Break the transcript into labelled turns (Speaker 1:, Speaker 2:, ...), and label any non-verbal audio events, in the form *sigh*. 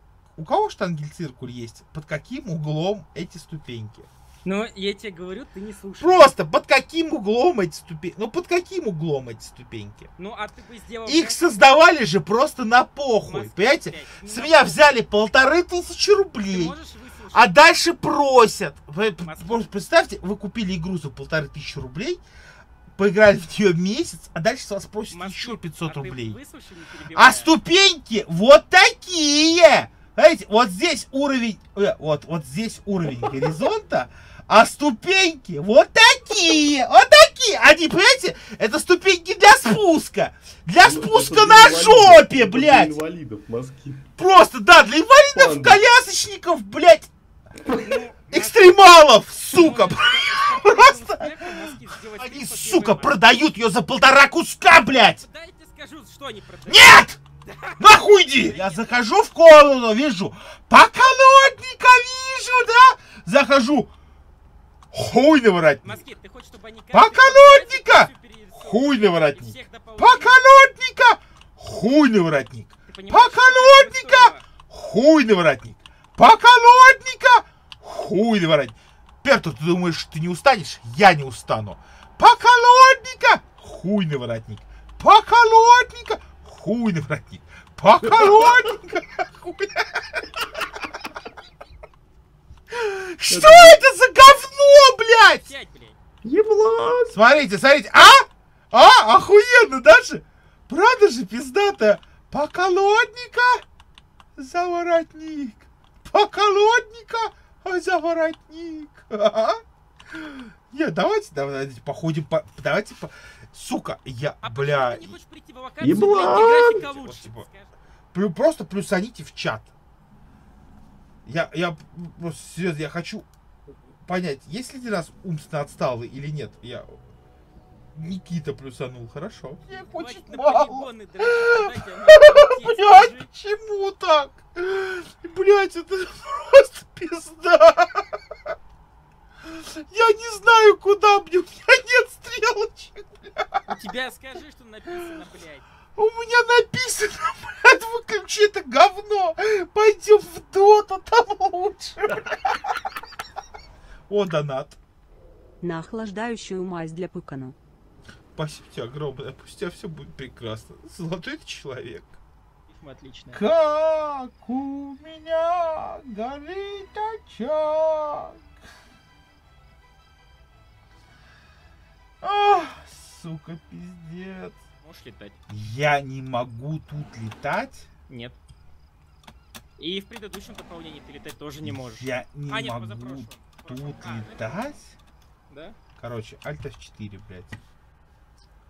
Speaker 1: У кого штангель-циркуль есть? Под каким углом эти ступеньки?
Speaker 2: Ну, я тебе говорю, ты не слушаешь.
Speaker 1: Просто под каким углом эти ступеньки? Ну, под каким углом эти ступеньки?
Speaker 2: Ну, а ты бы сделал...
Speaker 1: Их создавали же просто на похуй,
Speaker 2: Москва,
Speaker 1: понимаете?
Speaker 2: блядь,
Speaker 1: С
Speaker 2: на
Speaker 1: меня взяли полторы тысячи
Speaker 2: Ты
Speaker 1: рублей, а дальше просят. Вы может, представьте, вы купили игру за полторы тысячи рублей, поиграли в нее месяц, а дальше с вас просят
Speaker 2: Москва,
Speaker 1: еще 500
Speaker 2: а
Speaker 1: рублей. А ступеньки вот такие! Знаете, вот здесь уровень, э, вот, вот здесь уровень *laughs* горизонта, а ступеньки вот такие, вот такие. Они, понимаете, это ступеньки для спуска. Для
Speaker 3: Ну,
Speaker 1: спуска на
Speaker 3: для
Speaker 1: жопе,
Speaker 3: это для
Speaker 1: блядь.
Speaker 3: инвалидов мозги.
Speaker 1: Просто, да, для инвалидов,
Speaker 3: Панда.
Speaker 1: колясочников, блядь, экстремалов, сука. *laughs*
Speaker 2: Просто!
Speaker 1: Они, сука, продают ее за полтора куска, блядь.
Speaker 2: Дайте скажу, что они продают.
Speaker 1: Нет! Нахуй иди! Я захожу в комнату, вижу, поколотника вижу, да? Захожу, хуй на воротник. Поколотника! хуй на воротник, поколотника, хуй на воротник, поколотника, хуй на воротник, поколотника, хуй на воротник. Перту, ты думаешь, ты не устанешь? Я не устану. Поколотника, хуй на воротник, поколотника, хуй на воротник, поколотника, хуй на- Что это за говно, блядь?
Speaker 3: Еблан!
Speaker 1: Смотрите, смотрите. А? А? Охуенно, даже? Правда же пиздатая? Поколодника за воротник. Поколодника за воротник. Ага. *laughs* Нет, давайте, давайте походим по... Давайте по... Сука, я,
Speaker 2: А
Speaker 1: бля...
Speaker 2: почему ты не хочешь прийти в локацию,
Speaker 3: Еблан!
Speaker 2: блядь, где графика
Speaker 1: Вот,
Speaker 2: лучше?
Speaker 1: типа. Плю- просто плюсаните в чат. Я, я просто серьезно, я хочу понять, есть ли нас умственно отсталый или нет. Я Никита плюсанул, хорошо. Мне очень мало. Блять, почему так? Блять, это *laughs* просто пизда. Я не знаю, куда мне, у меня нет стрелочек.
Speaker 2: У тебя скажи, что написано, блядь.
Speaker 1: У меня написано, *laughs* блядь, выключи это говно. Пойдем в доту, там лучше. О, донат.
Speaker 4: на охлаждающую мазь для пукану.
Speaker 1: Спасибо тебе огромное. Пусть у тебя все будет прекрасно. Золотой ты человек.
Speaker 2: Отличная.
Speaker 1: Как у меня горит очаг. Ах, сука, пиздец.
Speaker 2: Можешь летать?
Speaker 1: Я не могу тут летать.
Speaker 2: Нет. И в предыдущем дополнении ты летать тоже не можешь.
Speaker 1: Я не
Speaker 2: а, нет,
Speaker 1: могу тут.
Speaker 2: А,
Speaker 1: летать.
Speaker 2: Да?
Speaker 1: Короче, Alt F4, блядь.